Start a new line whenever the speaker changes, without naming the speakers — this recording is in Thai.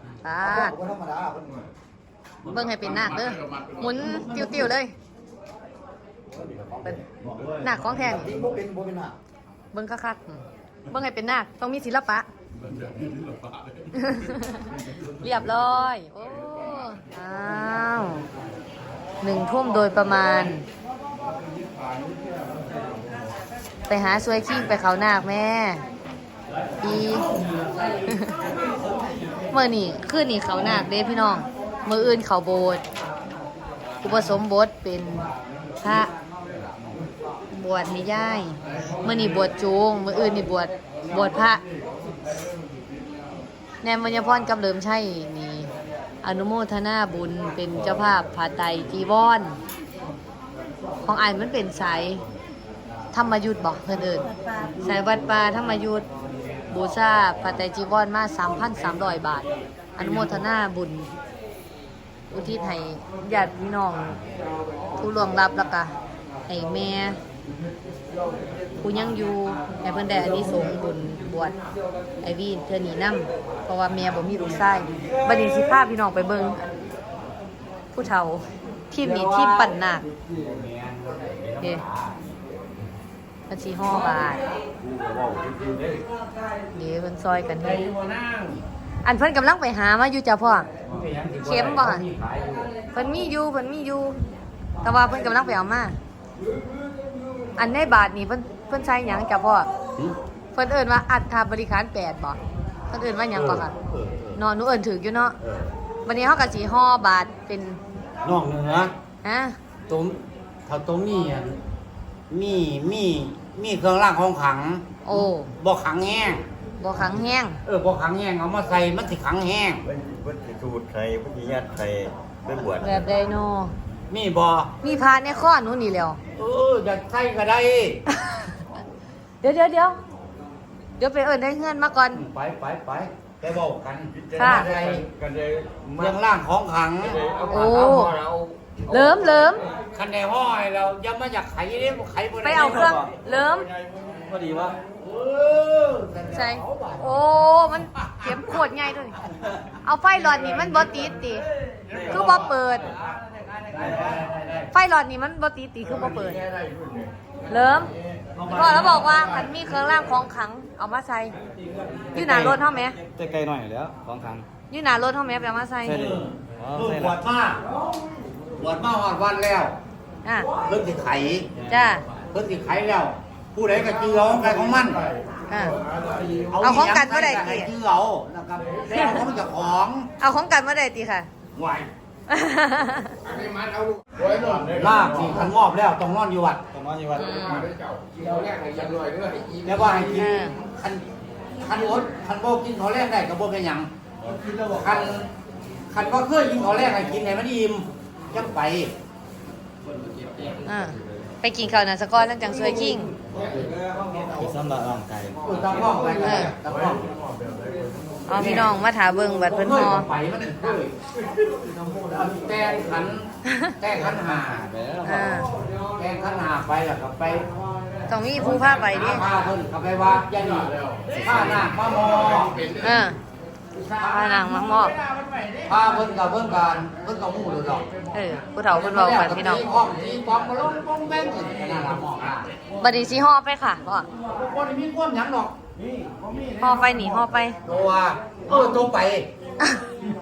ปาด
คนธรรมดาคน
เบิ่งให้เป็นนาคเด้อหมุนติ้วๆเลยเป็นนาคของแท้
จ
นี่
ริงบ่เป็นบ่เป็นอะ
เบิ่งคักๆอืมเบิ่งให้เป็นนาคต้องมีศิลปะ เรียบร้อยโอ้อ้าวหนึ่งทุ่มโดยประมาณ ไปหาซวยคิงไปเขานาคแม่ อีเมื่อนี่คืนนี่เขานาคเด้พี่น้องมืออื่นเขาโบสถ์อุปสมบทเป็นพระบวชให้ย่ายเมื่อนี่บวชจูงมืออื่นนี่บวชบวชพระแนมมัญพรกำเริมใช่นี่อนุโมทนาบุญเป็นเจ้าภาพผาไตจีวรของไอายมันเป็นสายธรรมยุทธ์บอกเพื่อนเอิญสายวัดป่าธรรมยุทธ บูชาผาไตจีวรมา3,300บาท อนุโมทนาบุญ อุทิศให้ญาติพี่น้อง ผู้ล่วงลับแล้วก็ให้แม่ผู้ยังอยู่ให้เพิ่นได้อันนี้สงส์บุญบวชไอวีเธอหนีนำเพราะว่าแม่บ่มีลูกชายบัดนี้สิพาพี่น้องไปเบิ่งผู้เฒ่าทีมนี้ทีมปั่นหนาคโอเค พันสีห่อบาทเดี๋ยวเพิ่นซอยกันเฮ็ดอันเพิ่นกำลังไปหามาอยู่จ้ะพ่อเข็มบ่หั่นเพิ่นมีอยู่เพิ่นมีอยู่ แต่ว่าเพิ่นกำลังไปเอามาอันในบาทนี่เพิ่นเพิ่นใช้หยังจ้ะพ่อเพิ่นเอิ้นว่าอัตราบริการแปดบ่เพิ่นเอิ้นว่าหยังก่อนค่ะเนาะหนูเอิ้นถูกอยู่เนาะวันนี้เฮาก็สิห่อบาทเป็น
นอกเหนือ
ฮะ
ตัวถ้าตัวมีอันมีมี มีเครื่องรางของขลัง
โอ้
บ่ขังแห้ง
บ่ขังแห้ง
เออบ่ขังแห้งเอามาใส่มันสิขังแห้ง
มันมันสิสูตรไทยมันสิยัดไทยไปบวช
แบบใดเนาะ
มีบ่
มีพระในข้อหนูนี่แหล้ว
เอออยากใส่ก็ได้
เดี๋ยวเดี๋ยวเดี๋ยวเดี๋ยวไปเอิ้นได้เฮือนมาก่อน
ไปไปไปไปบอกกัน
ค่ะ
ใส่
กันเลย
เครื่องรางของขลัง
โอ้เลิมเลิม
คันในห้อยเราอย่ามาจากไขเด้บ่ไขบ่ด้
ไปเอาเครื่องเลิม
พอดีว่าเออ
ใช่โอ้มันเข็มขวดใหญ่ด้วยนี่เอาไฟหลอดนี่มันบ่ติดติคือบ่เปิด ไฟหลอดนี่มันบ่ติดติคือบ่เปิด เริ่มพ่อแล้วบอกว่าคันมีเครื่องรางของขลังเอามาใส่อยู่หน้ารถเฮาแหม
จะไกลหน่อยแล้วของทาง
อยู่หน้ารถเฮาแหมไปเอามาใส่
ใช่ดิอ๋อ
เพิ่ง
ใช่
บว
ละ
ชมา บวชมาหอดวันแล้ว
อะ
เพิ่งสิไข
จ้า
เพิ่นสิไขแล้ว ผู้ใดก็จือเอาใครของมัน
อะ เอาของกันบ่ได้ติ
ใครจือเอานะครับแล้วของเจ้าของ
เอาของกันมาได้ติค่ะ
ไหวลากสิคันงอบแล้วต้องนอนอยู่วัด
ตอนนอนอยู่วัด
แล้วก็ให้กิน
เออ
คันคันอดคันบ่กินข้าวแรกได้ก็บ่เป็นหยังคันคันบ่เคยกินข้าวแรกให้กินให้มันอิ่ม จังไป
อะไปกินข้าวนาสกอนแล้วจังสวยคิง
คือสำหรับร่างกาย
เออตามห้องไปก็ได้ตามห้อง
เอาพี่น้องมาถาเบิ่งบัดเพิ่นฮอ
ไปมันเคยแต่ขันแต่ขันหา
ไปแล้ว
อ่า
แต่ขันหาไปแล้วก็ไป
ต้องมีผู้พาไปดิ
พาเพิ่นก็ไปว่าอย่าดีข้าหน้ามามอ
เออ พาหนังมามอบ
พาเพิ่นกับเพิ่นกันเพิ่นกับหมู่ดูดอก
เออผู้เฒ่าเพิ่นเว้ากันพี่น้อง
ตีป้อมตีป้อมก็ลงป้องแบงกันขนาดละหมอกอะ
บัดนี้สิฮอไปค่ะพ่อ
บ่ได้มีความหยังดอก
ฮอไปหนีฮอไป
ตัวเออตัวไป